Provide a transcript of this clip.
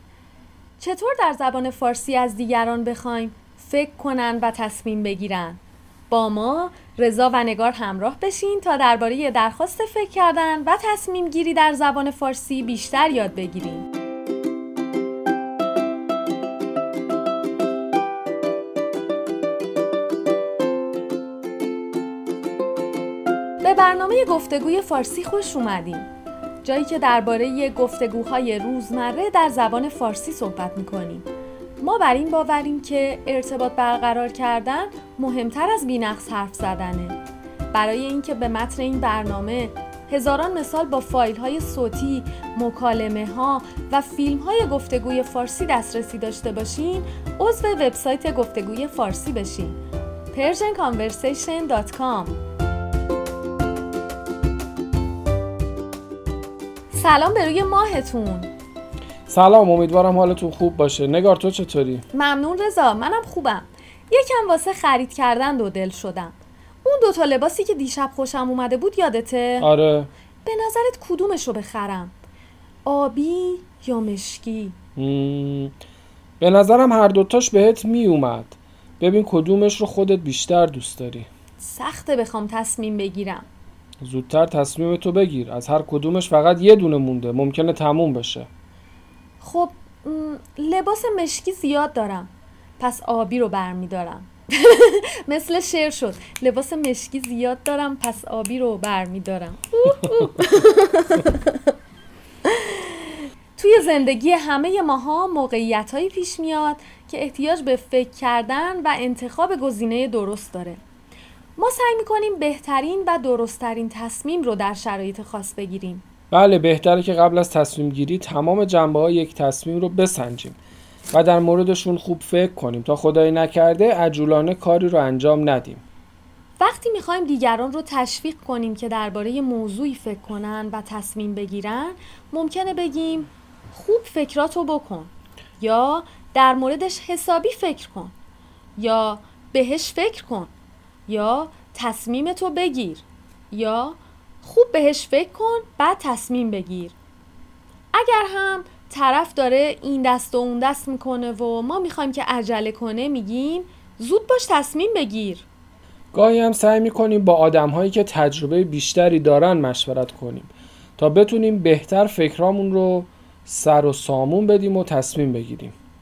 چطور در زبان فارسی از دیگران بخوایم فکر کنن و تصمیم بگیرن؟ با ما رضا و نگار همراه بشین تا درباره درخواست فکر کردن و تصمیم گیری در زبان فارسی بیشتر یاد بگیریم. برنامه گفتگوی فارسی خوش اومدیم جایی که درباره گفتگوهای روزمره در زبان فارسی صحبت می‌کنیم. ما بر این باوریم که ارتباط برقرار کردن مهمتر از بینقص حرف زدنه. برای اینکه به متن این برنامه هزاران مثال با فایل های صوتی، مکالمه ها و فیلم های گفتگوی فارسی دسترسی داشته باشین عضو وبسایت گفتگوی فارسی بشین. persianconversation.com سلام به روی ماهتون سلام امیدوارم حالتون خوب باشه نگار تو چطوری؟ ممنون رضا منم خوبم یکم واسه خرید کردن دو دل شدم اون دوتا لباسی که دیشب خوشم اومده بود یادته؟ آره به نظرت کدومشو بخرم؟ آبی یا مشکی؟ مم. به نظرم هر دوتاش بهت می اومد ببین کدومش رو خودت بیشتر دوست داری سخته بخوام تصمیم بگیرم زودتر تصمیم تو بگیر. از هر کدومش فقط یه دونه مونده. ممکنه تموم بشه. خب لباس مشکی زیاد دارم. پس آبی رو برمیدارم. مثل شعر شد. لباس مشکی زیاد دارم پس آبی رو برمیدارم. توی زندگی همه ماها موقعیت هایی پیش میاد که احتیاج به فکر کردن و انتخاب گزینه درست داره. ما سعی می‌کنیم بهترین و درستترین تصمیم رو در شرایط خاص بگیریم. بله بهتره که قبل از تصمیم گیری تمام جنبه های یک تصمیم رو بسنجیم و در موردشون خوب فکر کنیم. تا خدایی نکرده عجولانه کاری رو انجام ندیم. وقتی می‌خوایم دیگران رو تشویق کنیم که درباره موضوعی فکر کنن و تصمیم بگیرن ممکنه بگیم خوب فکراتو بکن یا در موردش حسابی فکر کن یا بهش فکر کن. یا تصمیمتو بگیر یا خوب بهش فکر کن بعد تصمیم بگیر. اگر هم طرف داره این دست و اون دست می‌کنه و ما می‌خوایم که عجله کنه میگیم زود باش تصمیم بگیر. گاهی هم سعی می‌کنیم با آدم هایی که تجربه بیشتری دارن مشورت کنیم تا بتونیم بهتر فکرامون رو سر و سامون بدیم و تصمیم بگیریم.